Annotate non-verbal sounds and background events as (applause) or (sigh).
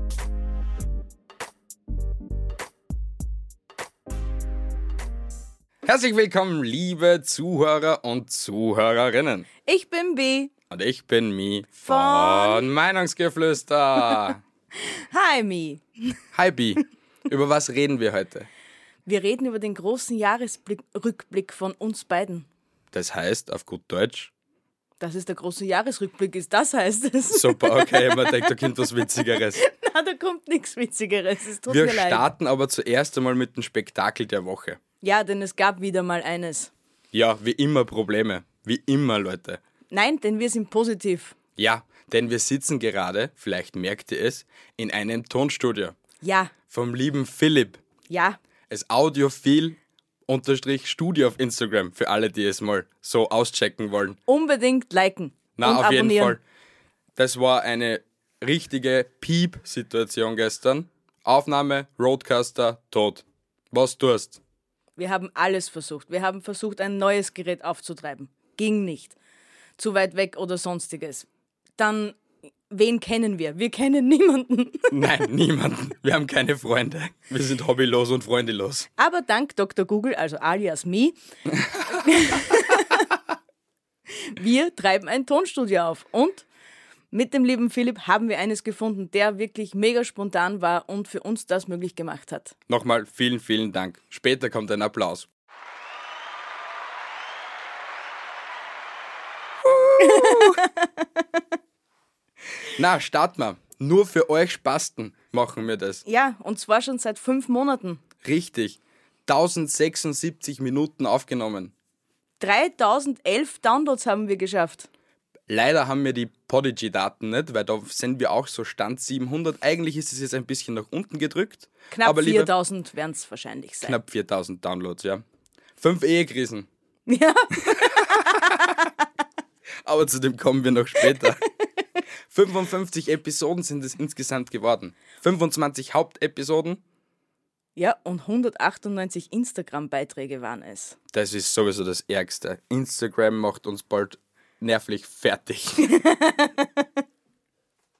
Herzlich willkommen, liebe Zuhörer und Zuhörerinnen. Ich bin B. Und ich bin Mi Von- von Meinungsgeflüster. Hi, Mi. Hi Bi, über was reden wir heute? Wir reden über den großen Jahresrückblick von uns beiden. Das heißt auf gut Deutsch. Das ist der große Jahresrückblick, ist das heißt es. (laughs) Super, okay, man denkt, da kommt was Witzigeres. Na, da kommt nichts Witzigeres. Es tut Wir mir leid. starten aber zuerst einmal mit dem Spektakel der Woche. Ja, denn es gab wieder mal eines. Ja, wie immer Probleme. Wie immer, Leute. Nein, denn wir sind positiv. Ja, denn wir sitzen gerade, vielleicht merkt ihr es, in einem Tonstudio Ja, vom lieben Philipp. ja. Es audiophil unterstrich Studio auf Instagram für alle, die es mal so auschecken wollen. Unbedingt liken. Na, und auf abonnieren. jeden Fall. Das war eine richtige Piep-Situation gestern. Aufnahme, Roadcaster, tot. Was tust? Wir haben alles versucht. Wir haben versucht, ein neues Gerät aufzutreiben. Ging nicht. Zu weit weg oder sonstiges. Dann, wen kennen wir? Wir kennen (laughs) niemanden. Nein, (laughs) niemanden. Wir haben keine Freunde. Wir sind hobbylos und freundelos. Aber dank Dr. Google, also (laughs) alias me, wir treiben ein Tonstudio auf. Und mit dem lieben Philipp haben wir eines gefunden, der wirklich mega spontan war und für uns das möglich gemacht hat. Nochmal vielen, vielen Dank. Später kommt ein Applaus. Na, starten wir. Nur für euch Spasten machen wir das. Ja, und zwar schon seit fünf Monaten. Richtig. 1076 Minuten aufgenommen. 3011 Downloads haben wir geschafft. Leider haben wir die Podigy-Daten nicht, weil da sind wir auch so Stand 700. Eigentlich ist es jetzt ein bisschen nach unten gedrückt. Knapp aber lieber- 4000 werden es wahrscheinlich sein. Knapp 4000 Downloads, ja. Fünf Ehekrisen. (laughs) Ja, Aber zu dem kommen wir noch später. (laughs) 55 Episoden sind es insgesamt geworden. 25 Hauptepisoden. ja, und 198 Instagram-Beiträge waren es. Das ist sowieso das Ärgste. Instagram macht uns bald nervlich (laughs) fertig.